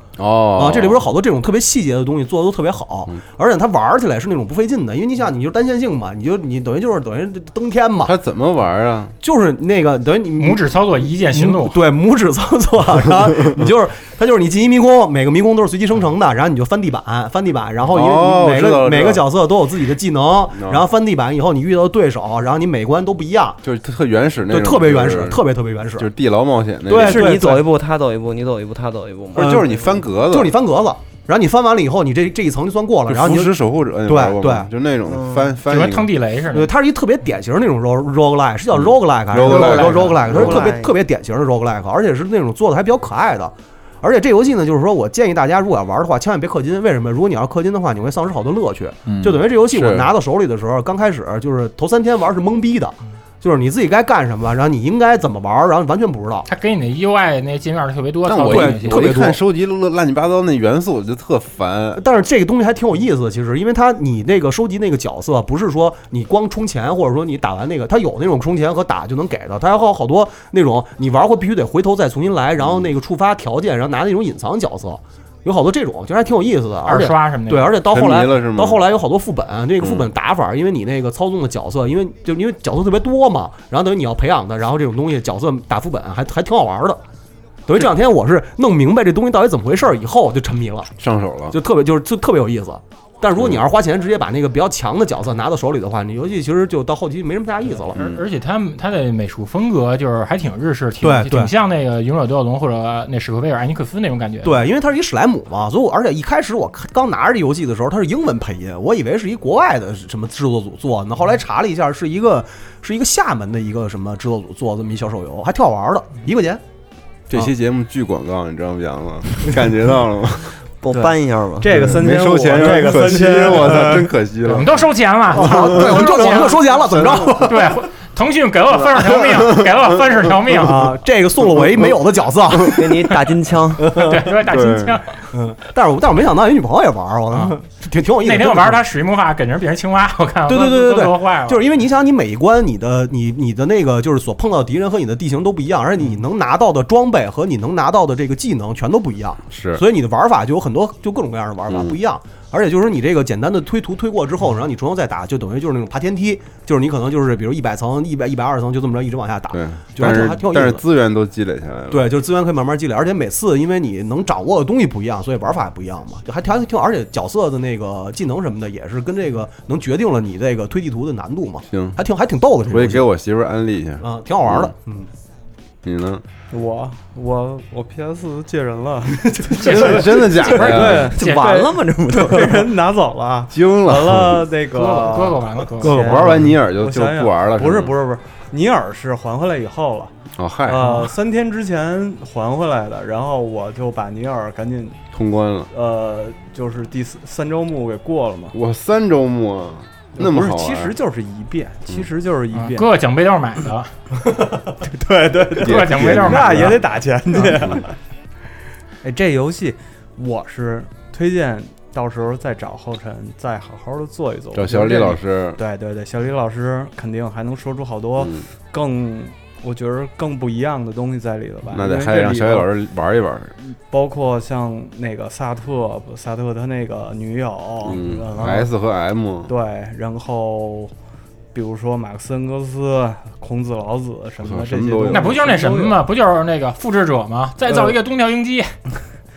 哦啊，这里边有好多这种特别细节的东西做的都特别好，而且它玩儿起来是那种不费劲的，因为你想，你就单线性嘛，你就你等于就是等于登天嘛，他怎么玩啊？就是那个等于你拇指操作一键行动嗯，对，拇指操作，然后你就是它就是你进一迷宫，每个迷宫都是随机生成的，然后你就翻地板，翻地板，然后因为哦你每我知道个了每知道个了角色都有自己的技能，然后翻地板以后你遇到的对手，然后你每关都不一样，就是特原始那对，种，特别原始就，是特别特别原始就，是地牢冒险那对种。对是嗯你对走一步，他走一步，你走一步，他走一步吗？不是就是你翻格子，就是你翻格子，然后你翻完了以后，你这这一层就算过了，就然后你扶就持守护者，你玩过吗就那种翻就翻一跟个趟地雷似对，的。它是一特别典型的那种 rogue roguelike，是叫 roguelike 还是 roguelike roguelike？它是特别 roguelike 特别典型的 roguelike，而且是那种做的还比较可爱的。而且这游戏呢，就是说我建议大家，如果要玩的话，千万别氪金。为什么？如果你要氪金的话，你会丧失好多乐趣。就等于这游戏我是拿到手里的时候，刚开始就是头三天玩是懵逼的，就是你自己该干什么，然后你应该怎么玩，然后完全不知道。他给你的 UI 那界面特别多，但操我作那些一特我别一多看收集乱乱七八糟那元素，我就特烦。但是这个东西还挺有意思的，其实，因为它你那个收集那个角色，不是说你光充钱，或者说你打完那个，它有那种充钱和打就能给的，它还有好多那种你玩过必须得回头再重新来，然后那个触发条件，然后拿那种隐藏角色，有好多这种，就还挺有意思的，二而且。刷什么的。对，而啊且到后来沉迷了是吗嗯到后来有好多副本，这个副本打法，因为你那个操纵的角色，因为就因为角色特别多嘛，然后等于你要培养的，然后这种东西角色打副本还还挺好玩的。等于这两天我是弄明白这东西到底怎么回事儿以后，就沉迷了。上手了，就特别就是就特别有意思。但如果你要是花钱直接把那个比较强的角色拿到手里的话，你游戏其实就到后期没什么太大意思了。而而且他们他的美术风格就是还挺日式，挺对对挺像那个《勇者斗恶龙》或者那史克威尔艾尼克斯那种感觉。对，因为它是一史莱姆嘛，所以我而且一开始我刚拿着这游戏的时候，它是英文配音，我以为是一国外的什么制作组做的，后来查了一下，是一个是一个厦门的一个什么制作组做的这么一小手游，还挺好玩的，一块钱。这期节目巨广告，你知道不？杨子感觉到了吗？给我搬一下吧。这个三没千收五，钱，这个可三惜，千，我操，啊真可惜我们了。都收钱了，操啊哦对，我们这我们收钱了，怎么着？ 对，腾讯给了我三十条命，给了我三十条命，啊，这个送了我一没有的角色，嗯给你打金 枪，对，说大金枪。但是我但是我没想到你女朋友也玩儿，我操，挺挺有意思。那天我玩他水墨画，给人别人青蛙，我看对对对对对多坏了，就是因为你想，你每一关你的你你的那个就是所碰到的敌人和你的地形都不一样，而嗯且你能拿到的装备和你能拿到的这个技能全都不一样，是，嗯所以你的玩法就有很多就各种各样的玩法不一样。而且就是说你这个简单的推图推过之后，然后你重头再打，就等于就是那种爬天梯，就是你可能就是比如一百层、一百一百二十层，就这么着一直往下打。对，就还但挺是还挺有意思的但是资源都积累下来了。，对，就是资源可以慢慢积累，而且每次因为你能掌握的东西不一样，所以玩法也不一样嘛，就还挺还挺，而且角色的那个技能什么的也是跟这个能决定了你这个推地图的难度嘛，行，还挺还挺逗的这我个也游戏。给我媳妇儿安利一下。啊，挺好玩的，嗯，你呢？我我我 PS 借人了，这真的真的假的呀？对，这完了吗？这不 就被人拿走 了，惊完了！了那 哥哥哥哥个完了，哥哥哥哥玩完尼尔就我就想想不玩了，不是不是是不是，尼尔是还回来以后了，吗哦，啊嗨，呃，三天之前还回来的，然后我就把尼尔赶紧通关了。呃，就是第四三周目给过了嘛。我三周目啊那么不是好，玩，其实就是一遍，其实就是一啊遍，哥哥奖杯都是买的， 对对 对，也哥奖杯都是买那也的。得打钱去。哎，这游戏我是推荐到时候再找后尘再好好的做一做。找小李老。师。对对对，小李老师肯定还能说出好多嗯更，我觉得更不一样的东西在里头吧。那得因为还这得让里小李头老师玩一玩，包括像那个萨特，萨特他那个女友，嗯然后，S 和 M，对，然后比如说马克思恩格斯、孔子、老子什么我的这操些什么都东西，有那不就是那什么吗？不就是那个复制者吗？再造一个东条英机，